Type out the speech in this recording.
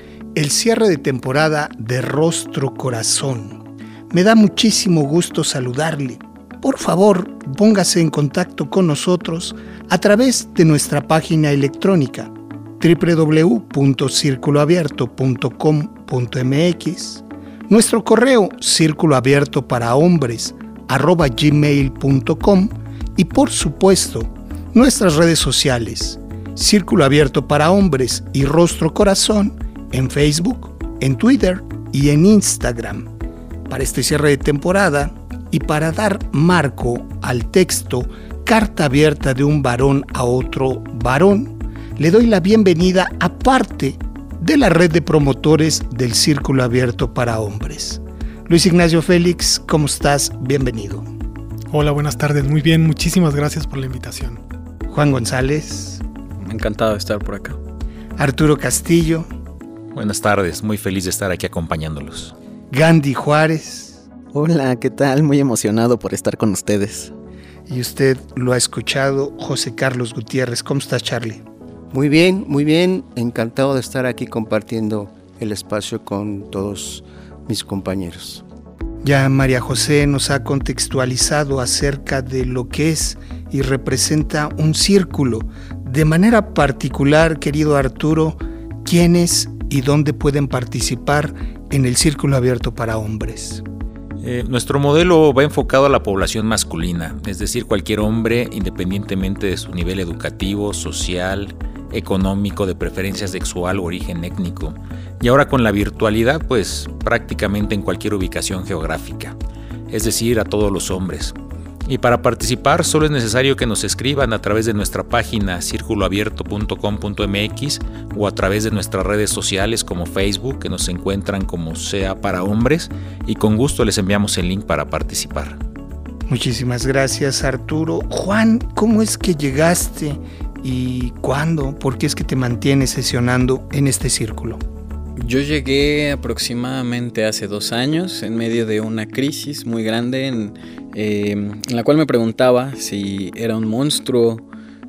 el cierre de temporada de Rostro Corazón. Me da muchísimo gusto saludarle. Por favor, póngase en contacto con nosotros a través de nuestra página electrónica www.circuloabierto.com.mx, nuestro correo círculoabierto para hombres gmail.com y por supuesto nuestras redes sociales Círculo Abierto para Hombres y Rostro Corazón en Facebook, en Twitter y en Instagram. Para este cierre de temporada y para dar marco al texto Carta abierta de un varón a otro varón, le doy la bienvenida a parte de la red de promotores del Círculo Abierto para Hombres. Luis Ignacio Félix, ¿cómo estás? Bienvenido. Hola, buenas tardes. Muy bien, muchísimas gracias por la invitación. Juan González. Encantado de estar por acá. Arturo Castillo. Buenas tardes, muy feliz de estar aquí acompañándolos. Gandhi Juárez. Hola, ¿qué tal? Muy emocionado por estar con ustedes. Y usted lo ha escuchado, José Carlos Gutiérrez. ¿Cómo está, Charlie? Muy bien, muy bien. Encantado de estar aquí compartiendo el espacio con todos mis compañeros. Ya María José nos ha contextualizado acerca de lo que es y representa un círculo. De manera particular, querido Arturo, ¿quiénes y dónde pueden participar en el Círculo Abierto para Hombres? Eh, nuestro modelo va enfocado a la población masculina, es decir, cualquier hombre, independientemente de su nivel educativo, social, económico, de preferencia sexual o origen étnico. Y ahora con la virtualidad, pues prácticamente en cualquier ubicación geográfica, es decir, a todos los hombres. Y para participar solo es necesario que nos escriban a través de nuestra página circuloabierto.com.mx o a través de nuestras redes sociales como Facebook, que nos encuentran como sea para hombres, y con gusto les enviamos el link para participar. Muchísimas gracias Arturo. Juan, ¿cómo es que llegaste y cuándo? ¿Por qué es que te mantienes sesionando en este círculo? Yo llegué aproximadamente hace dos años en medio de una crisis muy grande en, eh, en, la cual me preguntaba si era un monstruo